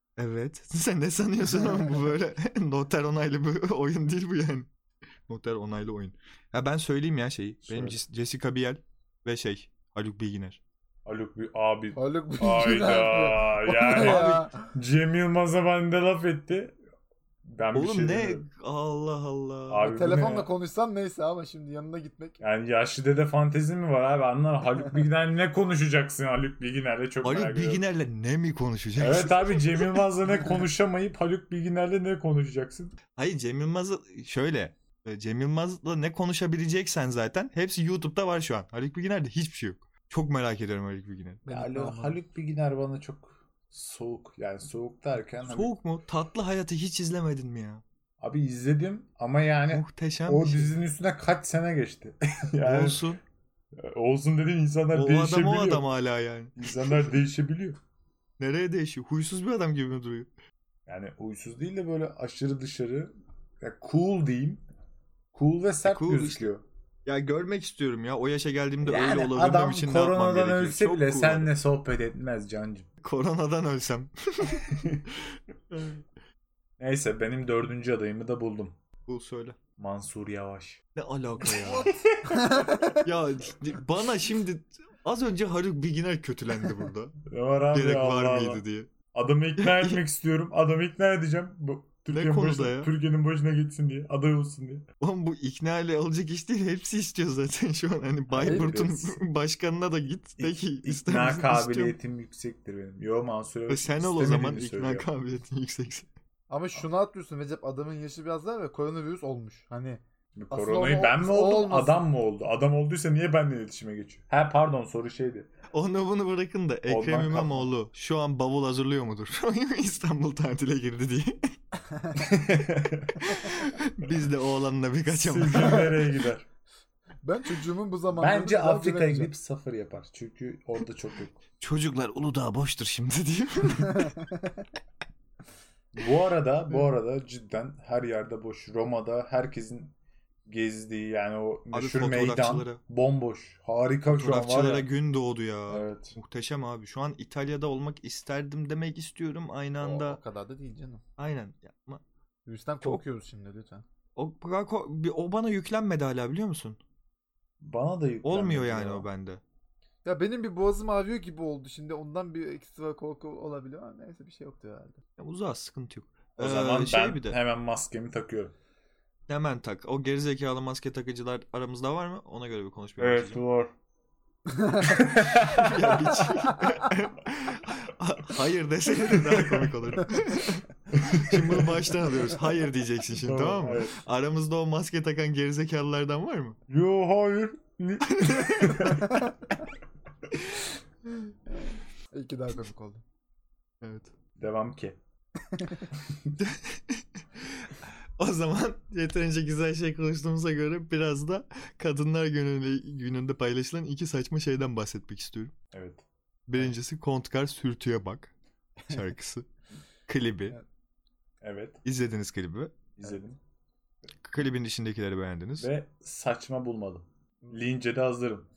Evet. Sen ne sanıyorsun oğlum bu böyle noter onaylı bir oyun değil bu yani. Noter onaylı oyun. Ya ben söyleyeyim ya şeyi. Söyle. Benim Jess- Jessica Biel ve şey Haluk Bilginer. Haluk bir abi. Haluk bu Ayda yani ya. Cem Yılmaz'a ben de laf etti. Ben bir şey Oğlum ne? demiyorum. Allah Allah. Abi bu ne Telefonla ya? konuşsam neyse ama şimdi yanına gitmek. Yani yaşlı dede fantezi mi var abi? Anlar Haluk Bilginer'le ne konuşacaksın Haluk Bilginer'le çok merak Haluk ediyorum. Bilginer'le ne mi konuşacaksın? Evet abi Cem Yılmaz'la ne konuşamayıp Haluk Bilginer'le ne konuşacaksın? Hayır Cem Yılmaz'ı şöyle. e, Cem Yılmaz'la ne konuşabileceksen zaten hepsi YouTube'da var şu an. Haluk Bilginer'de hiçbir şey yok. Çok merak ediyorum Haluk Bilginer'i. Ben Alo, ikna olmadım. Haluk Bilginer bana çok soğuk. Yani soğuk derken hani- Soğuk mu? Tatlı Hayatı hiç izlemedin mi ya? abi izledim ama yani Muhteşem o bir şey. dizinin üstüne kaç sene geçti. yani olsun, Olsun. dediğin insanlar O adam değişebiliyor. o adam hala yani. İnsanlar değişebiliyor. Nereye değişiyor? Huysuz bir adam gibi mi duruyor? Yani uysuz değil de böyle aşırı dışarı ya cool diyeyim. Cool ve sert E, cool gözüküyor. Ya görmek istiyorum ya. O yaşa geldiğimde öyle Yani olabilmem adam için ne yapmam gerekiyor? koronadan ölse Çok bile cool adam. senle sohbet etmez cancım. Koronadan ölsem. Neyse benim dördüncü adayımı da buldum. Bu söyle. Mansur Yavaş. Ne alaka ya? ya bana şimdi az önce Haluk Bilginer kötülendi burada. Ne var abi Gerek ya, Allah var Allah. mıydı diye. Adamı ikna etmek istiyorum. Adamı ikna edeceğim. Bu Türkiye'nin konuda başına, ya? Türkiye'nin başına gitsin diye. Aday olsun diye. Oğlum bu ikna ile olacak iş değil. Hepsi istiyor zaten şu an. Hani Bayburt'un Hayır. başkanına da git. De ki İk- ister ikna misin? İstiyorum. kabiliyetim yüksektir benim. Yo Mansur Yavaş. E, Sen ol o zaman istemediğini söylüyor. ikna kabiliyetin yüksekse. Ama şunu atlıyorsun Recep adamın yaşı biraz daha ve koronavirüs olmuş. Hani Şimdi Aslında Koronayı o- ben mi o oldum? olmasın. Adam mı oldu? Adam olduysa niye benimle iletişime geçiyor? He pardon soru şeydi. Onu bunu bırakın da Ekrem kalma. İmamoğlu şu an bavul hazırlıyor mudur? İstanbul tatile girdi diye. Biz de oğlanla bir kaçalım. Sizce nereye gider? ben çocuğumun bu zamanlarda Bence biraz Afrika'ya göremeyeceğim. hani gidip sıfır yapar. Çünkü orada çok yok. Çocuklar Uludağ boştur şimdi diye. Bu arada bu arada cidden her yerde boş. Roma'da herkesin gezdiği yani o meşhur fotoğrafçılara- meydan bomboş. Harika şu an var Fotoğrafçılara ya. gün doğdu ya. Evet. Muhteşem abi. Şu an İtalya'da olmak isterdim demek istiyorum aynı anda. O, o kadar da değil canım. Aynen. Yapma. Virüsten korkuyoruz şimdi lütfen. O, o- o bana yüklenmedi hala biliyor musun? Bana da yüklenmedi Olmuyor yani ya. o bende. Ya benim bir boğazım ağrıyor gibi oldu şimdi ondan bir ekstra korku olabilir ama neyse bir şey yoktu herhalde. Ya uzağız sıkıntı yok. O Ee, zaman şey ben bir de hemen maskemi takıyorum. hemen tak. O gerizekalı maske takıcılar aramızda var mı? Ona göre bir konuşmaya Evet başlayacağım. var. Ya hiç- Hayır desene de daha komik olur. şimdi bunu baştan alıyoruz. Hayır diyeceksin şimdi tamam, mı? Evet. Aramızda o maske takan gerizekalılardan var mı? Yo hayır. İki daha komik oldu. Evet. Devam ki. O zaman yeterince güzel şey konuştuğumuza göre biraz da kadınlar gününde, gününde paylaşılan iki saçma şeyden bahsetmek istiyorum. Evet. Birincisi Kontkar Sürtü'ye bak şarkısı. klibi. Evet. İzlediniz klibi. izledim Klibin içindekileri beğendiniz. Ve saçma bulmadım. Lince de hazırım.